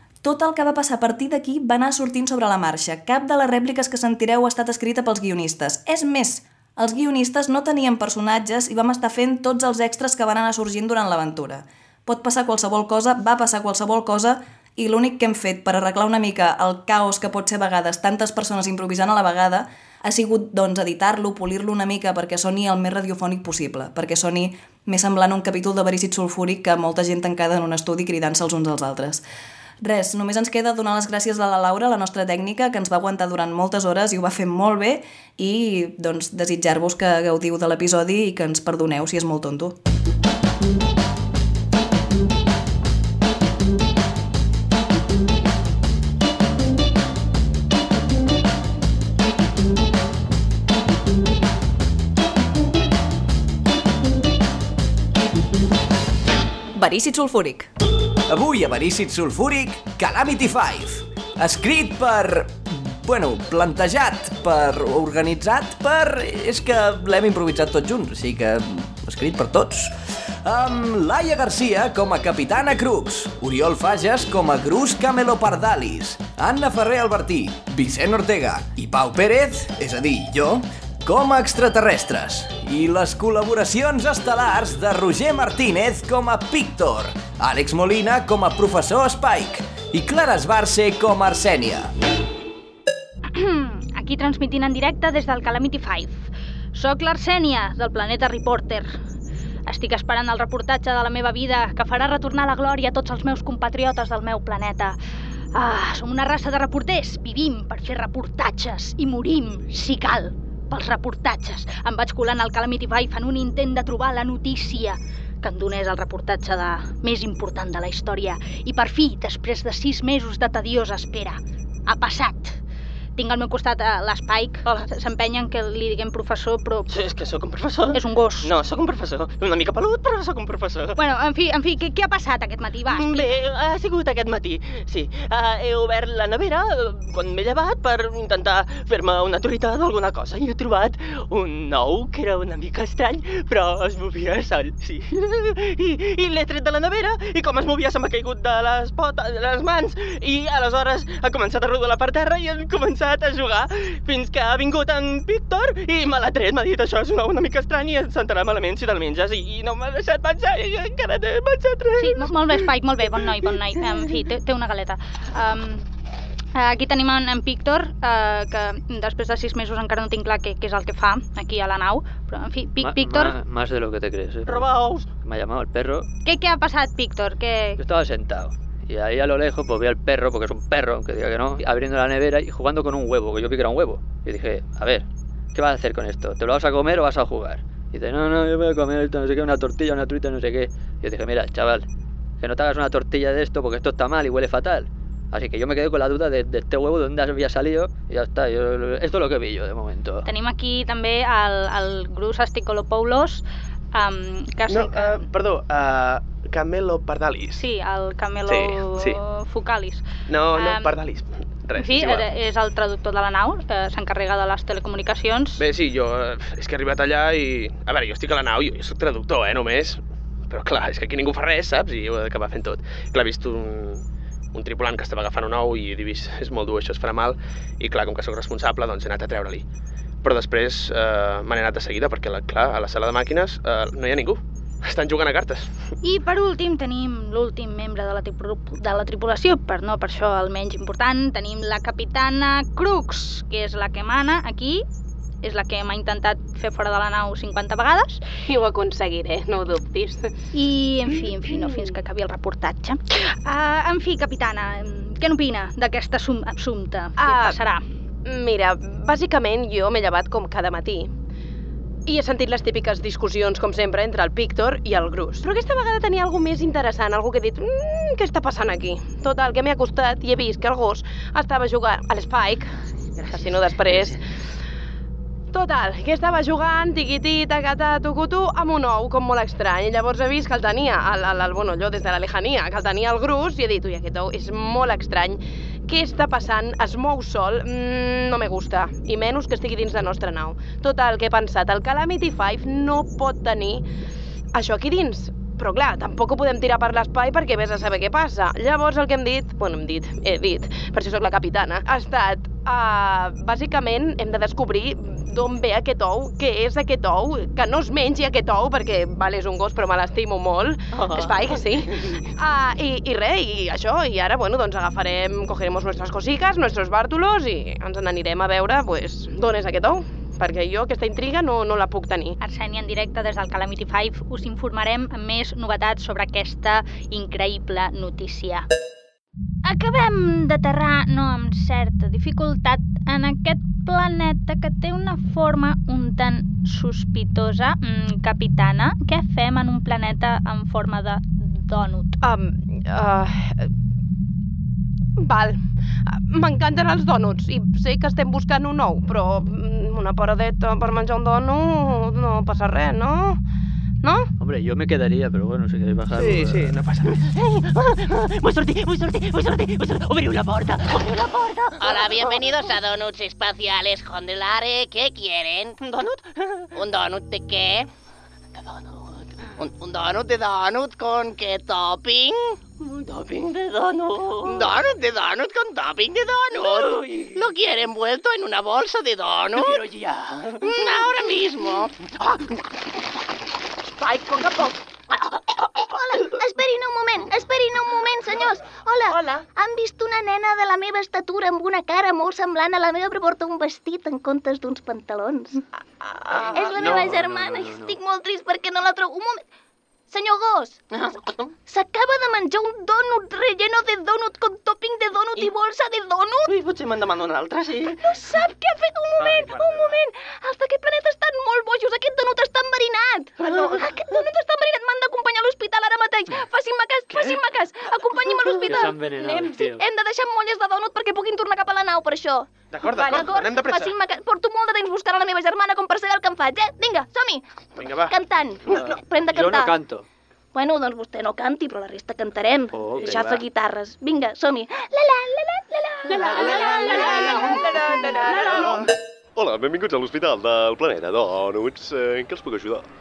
Tot el que va passar a partir d'aquí va anar sortint sobre la marxa. Cap de les rèpliques que sentireu ha estat escrita pels guionistes. És més, els guionistes no tenien personatges i vam estar fent tots els extras que van anar sorgint durant l'aventura. Pot passar qualsevol cosa, va passar qualsevol cosa, i l'únic que hem fet per arreglar una mica el caos que pot ser a vegades tantes persones improvisant a la vegada ha sigut doncs, editar-lo, polir-lo una mica perquè soni el més radiofònic possible, perquè soni més semblant a un capítol de verícit sulfúric que molta gent tancada en un estudi cridant-se els uns als altres. Res, només ens queda donar les gràcies a la Laura, la nostra tècnica, que ens va aguantar durant moltes hores i ho va fer molt bé, i doncs, desitjar-vos que gaudiu de l'episodi i que ens perdoneu si és molt tonto. Verícit sulfúric. Avui a Verícit Sulfúric, Calamity 5. Escrit per... Bueno, plantejat per... organitzat per... És que l'hem improvisat tots junts, així que... escrit per tots. Amb Laia Garcia com a Capitana Crux, Oriol Fages com a Grus Camelopardalis, Anna Ferrer Albertí, Vicent Ortega i Pau Pérez, és a dir, jo, com a extraterrestres i les col·laboracions estel·lars de Roger Martínez com a Pictor, Àlex Molina com a professor Spike i Clara Esbarce com a Arsènia. Aquí transmitint en directe des del Calamity 5. Soc l'Arsènia, del planeta Reporter. Estic esperant el reportatge de la meva vida que farà retornar la glòria a tots els meus compatriotes del meu planeta. Ah, som una raça de reporters. Vivim per fer reportatges i morim, si cal, pels reportatges. Em vaig colant al Calamity 5 en un intent de trobar la notícia que em donés el reportatge de... més important de la història. I per fi, després de sis mesos de tediosa espera, ha passat. Tinc al meu costat eh, l'Spike, Hola, s'empenyen que li diguem professor, però Sí, és que sóc un professor. és un gos. No, sóc un professor. Una mica pelut, però sóc un professor. Bueno, en fi, en fi, què, què ha passat aquest matí? Va, explica. Mm, Bé, ha sigut aquest matí, sí. Uh, he obert la nevera eh, quan m'he llevat per intentar fer-me una truita d'alguna cosa i he trobat un nou que era una mica estrany, però es movia sol, sí. I, i l'he tret de la nevera i com es movia se m'ha caigut de les potes, de les mans i aleshores ha començat a rodolar per terra i han començat a jugar fins que ha vingut en Víctor i me l'ha tret, m'ha dit això és una, una mica estrany i et sentarà malament si te'l menges i, i no m'ha deixat pensar i encara no he pensat res. Sí, mo- molt bé, Spike, molt bé, bon noi, bon noi. En fi, té, té una galeta. Um, aquí tenim en, en Pictor, uh, que després de sis mesos encara no tinc clar què, què és el que fa aquí a la nau, però en fi, Pic, Ma- Pictor, ma- Más de lo que te crees. ¿eh? Roba ous. Me ha llamado el perro. què, què ha passat, Pictor? Yo Que... estaba sentado. Y ahí a lo lejos pues vi al perro, porque es un perro, aunque diga que no, abriendo la nevera y jugando con un huevo, que yo vi que era un huevo. Y dije, a ver, ¿qué vas a hacer con esto? ¿Te lo vas a comer o vas a jugar? Y dice, no, no, yo voy a comer esto, no sé qué, una tortilla, una truita, no sé qué. Y yo dije, mira, chaval, que no te hagas una tortilla de esto porque esto está mal y huele fatal. Así que yo me quedé con la duda de, de este huevo, de dónde había salido, y ya está. yo- esto es lo que vi yo de momento. Tenim aquí també el, el Grus Asticolopoulos, um, que, sí, No, que... uh, perdó, uh, Camelo Pardalis. sí, el Camelo Sí, sí. Focalis. No, no, Em, Pardalis. Res, en fi, és igual. eh, és el traductor de la nau, eh, s'encarrega de les telecomunicacions. Bé, sí, jo eh, és que he arribat allà i... A veure, jo estic a la nau, jo, jo soc traductor, eh, només. Però clar, és que aquí ningú fa res, saps? I ho he d'acabar fent tot. Clar, he vist un, un tripulant que estava agafant un ou i he vist, és molt dur, això es farà mal. I clar, com que sóc responsable, doncs he anat a treure-li. Però després eh, me n'he anat de seguida perquè, la, clar, a la sala de màquines eh, no hi ha ningú. Estan jugant a cartes. I per últim tenim l'últim membre de la, tripru- de la tripulació, per no per això el menys important, tenim la capitana Crux, que és la que mana aquí, és la que m'ha intentat fer fora de la nau 50 vegades, I ho aconseguiré, no ho dubtis. i en fi, en fi, no, fins que acabi el reportatge. Uh, en fi, capitana, mm, què n'opina d'aquest assum assumpte? Què Ah, passarà? Mira, bàsicament jo m'he llevat com cada matí. I he sentit les típiques discussions, com sempre, entre el Píctor i el Grus. Però aquesta vegada tenia alguna més interessant, algú que he dit, "Mm, mmm, què està passant aquí? Total, que m'he acostat i he vist que el gos estava jugant a l'Spike que si no després... Total, que estava jugant, tiquití, tacatà, tucutú, amb un ou, com molt estrany. I llavors he vist que el tenia, el, el, el, bueno, allò des de la lejania, que el tenia al grus, i he dit, ui, aquest ou és molt estrany. Què està passant? Es mou sol? Mm, no me gusta. I menys que estigui dins la nostra nau. Total, que he pensat, el Calamity 5 no pot tenir això aquí dins. Però clar, tampoc ho podem tirar per l'espai perquè vés a saber què passa. Llavors el que hem dit, bueno, hem dit, he dit, per això sóc la capitana, ha estat, uh, bàsicament hem de descobrir d'on ve aquest ou, què és aquest ou, que no es mengi aquest ou perquè, vale, és un gos però me l'estimo molt, Ah. Spike, sí. Uh, i, I res, i això, i ara, bueno, doncs agafarem, cogeremos nuestras cosiques, nuestros bártulos i ens n'anirem a veure, pues, d'on és aquest ou perquè jo aquesta intriga no, no la puc tenir. Arsènia en directe des del Calamity 5 us informarem amb més novetats sobre aquesta increïble notícia. Acabem d'aterrar, no amb certa dificultat, en aquest planeta que té una forma un tant sospitosa, mm, capitana. Què fem en un planeta en forma de dònut? Um, uh, val. Ah, M'encanten els dònuts i sé que estem buscant un ou, però mm, una paradeta per menjar un dònut no passa res, no? No? Hombre, yo me quedaría, pero bueno, si queréis bajar... Sí, pues, sí, no passa res. Vull sortir, vull sortir, vull sortir, vull sortir. Obriu la porta, obriu la porta. Hola, bienvenidos a Donuts Espaciales Jondelare. ¿Qué quieren? Donut? ¿Un donut de qué? De donut. ¿Un, un donut de donut con qué topping? Un topping de donut. ¿Un donut de donut con topping de donut? Uy. ¿Lo quieren envuelto en una bolsa de donut? Pero ya. Mm, Ahora mismo. Spike, poc a poc. Hola, esperin un moment, esperin un moment, senyors. Hola. Hola. Han vist una nena de la meva estatura amb una cara molt semblant a la meva, però porta un vestit en comptes d'uns pantalons. Ah, És la no, meva no, germana no, no, i no. estic molt trist perquè no la trobo. Un moment. Senyor gos, Ah. s'acaba de menjar un dònut relleno de dònut con topping de dònut i, I- bolsa de dònut? Ui, potser me'n demano un altre, sí. No sap què ha fet. Un moment, Ai, mare un moment. Els d'aquest planeta estan molt bojos. Aquest dònut està enverinat. Ah, no, aquest dònut està enverinat. M'han d'acompanyar a l'hospital ara mateix. Facin-me cas, facin-me cas. Acompanyi'm a Que s'ha l'hospital. envenenado, Hem, tio. hem de deixar molles de dònut perquè puguin tornar cap a la nau, per això. D'acord, d'acord, anem de pressa. Facin-me cas. Porto molt de temps buscant a la meva germana com per saber el que em faig, eh? Vinga, som-hi. Vinga, va. Cantant. No, no. Però hem de Yo cantar. no canto. Bueno, doncs vostè no canti, però la resta cantarem. Oh, ok, Deixar va. fer guitarres. Vinga, som-hi. La la la la la la la la la la Hola, benvinguts a l'Hospital del Planeta Donuts. Eh, en què els puc ajudar?